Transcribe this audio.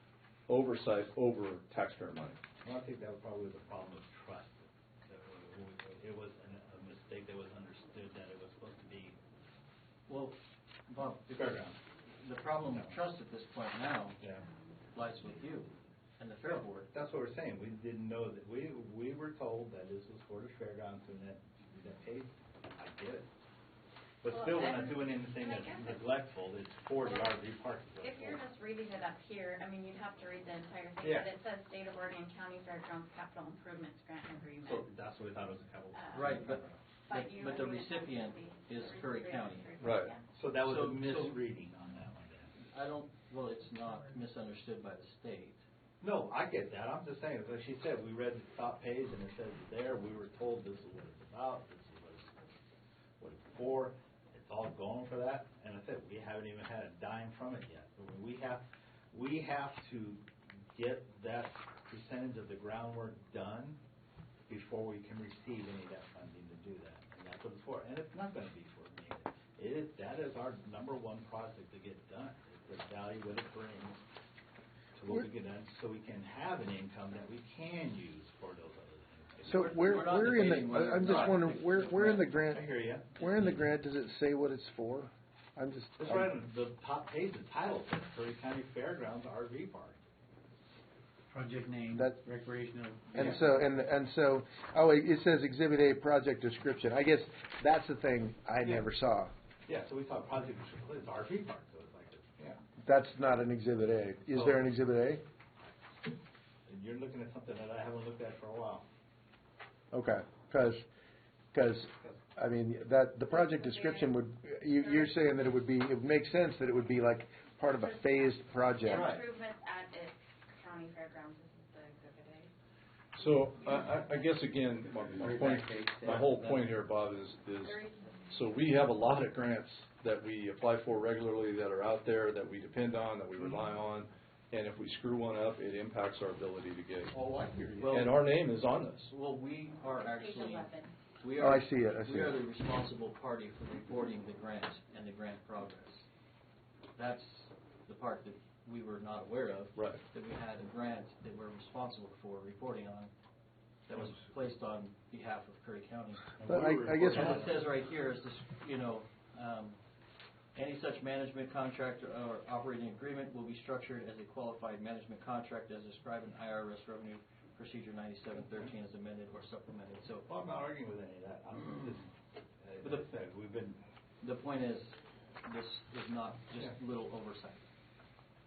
oversight over taxpayer money. Well, I think that probably was a problem of trust. That we- It was an- a mistake that was understood that it was supposed to be Well, Bob, because fairground. the problem of trust at this point now Yeah. lies with you and the Fair Board. That's what we're saying. We didn't know that, we, we were told that this was for the fairgrounds and that, that, hey, I get it. But Well, still, we're not and- doing anything and I that's guess it's- neglectful. It's for the RV park. If you're just reading it up here, I mean, you'd have to read the entire thing, Yeah. but it says State of Oregon County Fairgrounds Capital Improvements Grant So Agreement. that's what we thought it was a couple. Uh, Right, but, but you but the would read it recipient up to the- is the Curry recipient County. is- Right. yeah. So that was So- a so- misreading on that one then. I don't, well, it's not misunderstood by the state. No, I get that. I'm just saying, like she said, we read the top page and it says it there, we were told this is what it's about, this is what it's, what it's for. It's all going for that. And I said, we haven't even had a dime from it yet. But We have, we have to get that percentage of the groundwork done before we can receive any of that funding to do that. And that's what it's for. And it's not gonna be for me. It is, that is our number one project to get done, is the value that it brings to what we get done, so we can have an income that we can use for those other things. So We're- where, we're not where in debating the, whether I- I'm or just not wondering, it's where, a where in I the grant, hear you. where in the grant does it say what it's for? I'm just. It's right on the top page, the title says Curry County Fairgrounds RV Park. Project name, That- recreational. And so, and, and so, oh, it it says Exhibit A, project description. I guess that's the thing I never saw. Yeah, so we thought Project Triple is RV Park, so it's like, this. yeah. That's not an Exhibit A. Is there Oh. an Exhibit A? And you're looking at something that I haven't looked at for a while. Okay, because, I mean, that, the project description would, you, you're saying that it would be, it would make sense that it would be like part of a phased project. Right. Improvements at its county fairgrounds, this is the exhibit A. So I, I, I guess again, my, my point, my whole point here, Bob, is, is There is- So we have a lot of grants that we apply for regularly that are out there, that we depend on, that we Mm-hmm. rely on. And if we screw one up, it impacts our ability to get. Oh, I hear Well- And our name is on this. Well, we are Page actually, 11. we Oh, are. I see it, I see We are it. the responsible party for reporting the grant and the grant progress. That's the part that we were not aware of. Right. That we had a grant that we're responsible for reporting on, that was placed on behalf of Curry County. But I, I guess. And it says right here is this, you know, um, any such management contract or operating agreement will be structured as a qualified management contract as described in IRS Revenue Procedure 9713 as amended or supplemented. So Well, I'm not arguing with any of that. I'm just, But as the- I said, we've been, the point is, this is not just Yeah. little oversight.